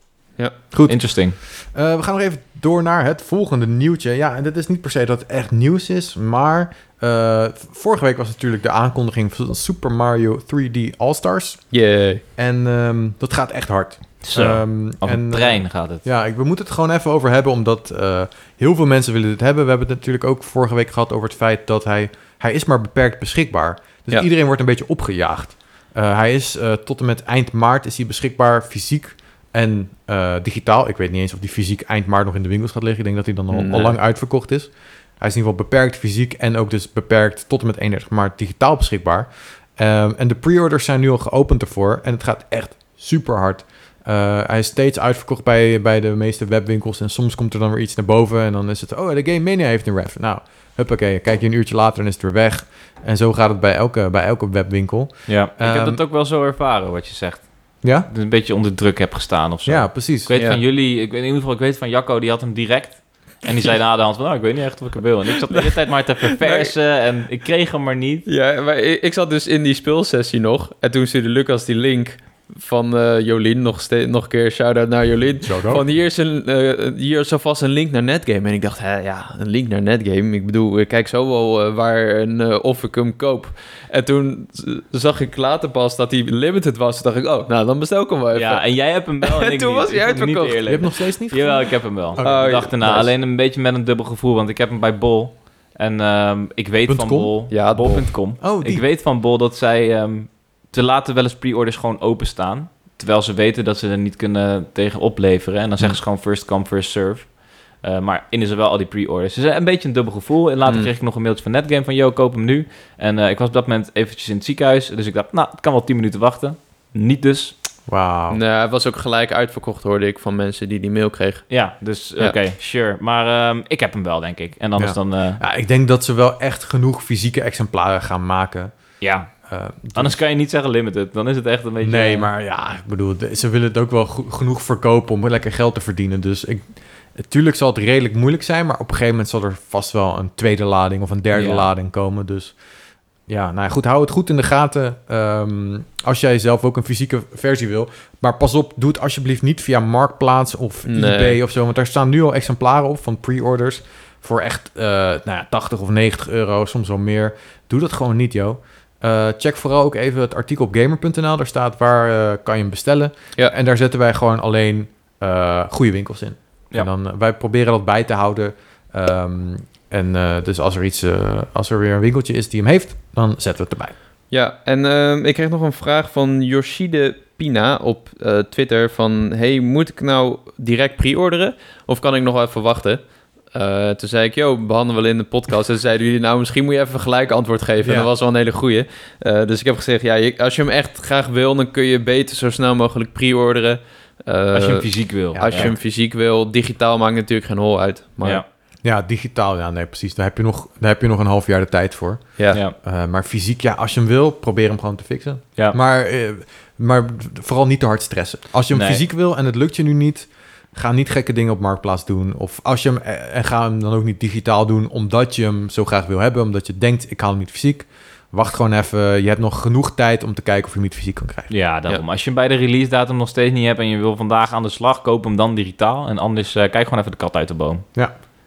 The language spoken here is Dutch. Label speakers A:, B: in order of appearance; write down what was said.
A: Goed.
B: Interesting.
A: Eh, we gaan nog even door naar het volgende nieuwtje. Ja, en dit is niet per se dat het echt nieuws is, maar eh, vorige week was natuurlijk de aankondiging van Super Mario 3D All-Stars.
C: Yay.
A: En ehm, dat gaat echt hard.
B: Zo.
A: Ehm,
B: Als
A: en,
B: een trein gaat Eh, het.
A: Ja, ik, we moeten het gewoon even over hebben, omdat eh, heel veel mensen willen dit hebben. We hebben het natuurlijk ook vorige week gehad over het feit dat hij... Hij is maar beperkt beschikbaar. Dus
C: Ja.
A: iedereen wordt een beetje opgejaagd. Eh, hij is eh, tot en met eind maart is hij beschikbaar fysiek en eh, digitaal. Ik weet niet eens of die fysiek eind maart nog in de winkels gaat liggen. Ik denk dat hij dan al, al
C: Nee.
A: lang uitverkocht is. Hij is in ieder geval beperkt fysiek en ook dus beperkt tot en met 31 maart digitaal beschikbaar. Ehm, en de pre-orders zijn nu al geopend ervoor. En het gaat echt super hard. Eh, hij is steeds uitverkocht bij, bij de meeste webwinkels. En soms komt er dan weer iets naar boven. En dan is het, oh, de Game Mania heeft een ref. Nou, huppakee. Kijk je een uurtje later en is het weer weg. En zo gaat het bij elke, bij elke webwinkel.
B: Ja. Ik heb
A: Ehm,
B: dat ook wel zo ervaren, wat je zegt.
A: Ja?
B: Dat ik een beetje onder druk heb gestaan of zo.
A: Ja, precies.
B: Ik weet
C: Ja.
B: van jullie, ik weet in ieder geval, ik weet van Jacco, die had hem direct. En die zei na de hand van, nou, ik weet niet echt of ik hem wil. En ik zat de hele tijd maar te verversen en ik kreeg hem maar niet.
C: Ja, maar ik, ik zat dus in die speelsessie nog. En toen stuurde Lucas die link van eh, Jolien. Nog, ste- nog een keer shout-out naar Jolien.
A: Zo dan.
C: Van hier is, een, eh, hier is alvast een link naar Netgame. En ik dacht, hè, ja, een link naar Netgame. Ik bedoel, ik kijk zo wel eh, waar en eh, of ik hem koop. En toen z- zag ik later pas dat hij limited was. Toen dacht ik, oh, nou, dan bestel ik hem wel even.
B: Ja, en jij hebt hem wel en ik
C: Toen
B: niet.
C: was hij
B: Ik vond het niet
C: uitverkocht.
A: Je
B: eerlijk.
A: hebt nog steeds niet
B: Jawel, ik heb hem wel.
A: Oh,
B: de
C: ja.
B: dag daarna.
C: Nice.
B: Alleen een beetje met een dubbel gevoel, want ik heb hem bij Bol. En ehm, ik weet
A: Punt
B: van
A: com?
B: Bol.
C: Ja, Bol.
B: Bol.com.
A: Oh, die.
B: Ik weet van Bol dat zij ehm, te laten wel eens pre-orders gewoon openstaan. Terwijl ze weten dat ze er niet kunnen tegen opleveren. En dan zeggen ze gewoon first come, first serve. Eh, maar in is er wel al die pre-orders. Dus eh, een beetje een dubbel gevoel. En later
C: Mm.
B: kreeg ik nog een mailtje van Netgame van... yo, koop hem nu. En eh, ik was op dat moment eventjes in het ziekenhuis. Dus ik dacht, nou, het kan wel 10 minuten wachten. Niet dus.
A: Wauw.
C: Nou, hij was ook gelijk uitverkocht, hoorde ik, van mensen die die mail kregen.
B: Ja, dus
C: Ja.
B: oké, sure. Maar ehm, ik heb hem wel, denk ik. En anders
A: Ja.
B: dan... eh,
A: Ja, ik denk dat ze wel echt genoeg fysieke exemplaren gaan maken.
B: ja,
A: Eh,
B: anders kan je niet zeggen limited. Dan is het echt een beetje...
A: nee, maar ja, ik bedoel, de- ze willen het ook wel go- genoeg verkopen om lekker geld te verdienen. Dus ik, natuurlijk zal het redelijk moeilijk zijn, maar op een gegeven moment zal er vast wel een tweede lading of een derde
B: Ja.
A: lading komen. Dus ja, nou ja, goed, hou het goed in de gaten. Ehm, als jij zelf ook een fysieke versie wil. Maar pas op, doe het alsjeblieft niet via Marktplaats of
C: Nee.
A: eBay of zo. Want daar staan nu al exemplaren op van pre-orders voor echt eh, nou ja, 80 of 90 euro, soms wel meer. Doe dat gewoon niet, joh. Eh, check vooral ook even het artikel op gamer.nl. Daar staat waar eh, kan je hem bestellen.
C: Ja.
A: En daar zetten wij gewoon alleen eh, goede winkels in.
B: Ja.
A: En dan, eh, wij proberen dat bij te houden. Ehm, en eh, dus als er, iets, eh, als er weer een winkeltje is die hem heeft, dan zetten we het erbij.
C: Ja, en ehm, ik kreeg nog een vraag van Yoshide Pina op eh, Twitter van... Hey, moet ik nou direct pre-orderen of kan ik nog wel even wachten? Eh, toen zei ik, yo, behandelen we in de podcast. En toen zeiden jullie, nou, misschien moet je even een gelijk antwoord geven. En
A: Ja.
C: dat was wel een hele goeie. Eh, dus ik heb gezegd, ja, je- als je hem echt graag wil... dan kun je beter zo snel mogelijk pre-orderen. Eh,
B: Als je hem fysiek wil.
A: Ja,
C: als je
B: Ja.
C: hem fysiek wil. Digitaal maakt natuurlijk geen hol uit. Maar,
B: ja.
A: Ja, digitaal, ja, nee, precies. Daar heb je nog, daar heb je nog een half jaar de tijd voor.
C: ja.
B: ja.
A: Eh, maar fysiek, ja, als je hem wil, probeer hem gewoon te fixen.
B: Ja.
A: Maar, eh, maar vooral niet te hard stressen. Als je hem
B: Nee.
A: fysiek wil en het lukt je nu niet, ga niet gekke dingen op Marktplaats doen. Of als je hem, eh, en ga hem dan ook niet digitaal doen, omdat je hem zo graag wil hebben. Omdat je denkt, ik haal hem niet fysiek. Wacht gewoon even. Je hebt nog genoeg tijd om te kijken of je hem niet fysiek kan krijgen.
B: Ja, daarom. Als je hem bij de release datum nog steeds niet hebt en je wil vandaag aan de slag, koop hem dan digitaal. En anders eh, kijk gewoon even de kat uit de boom.
A: Ja.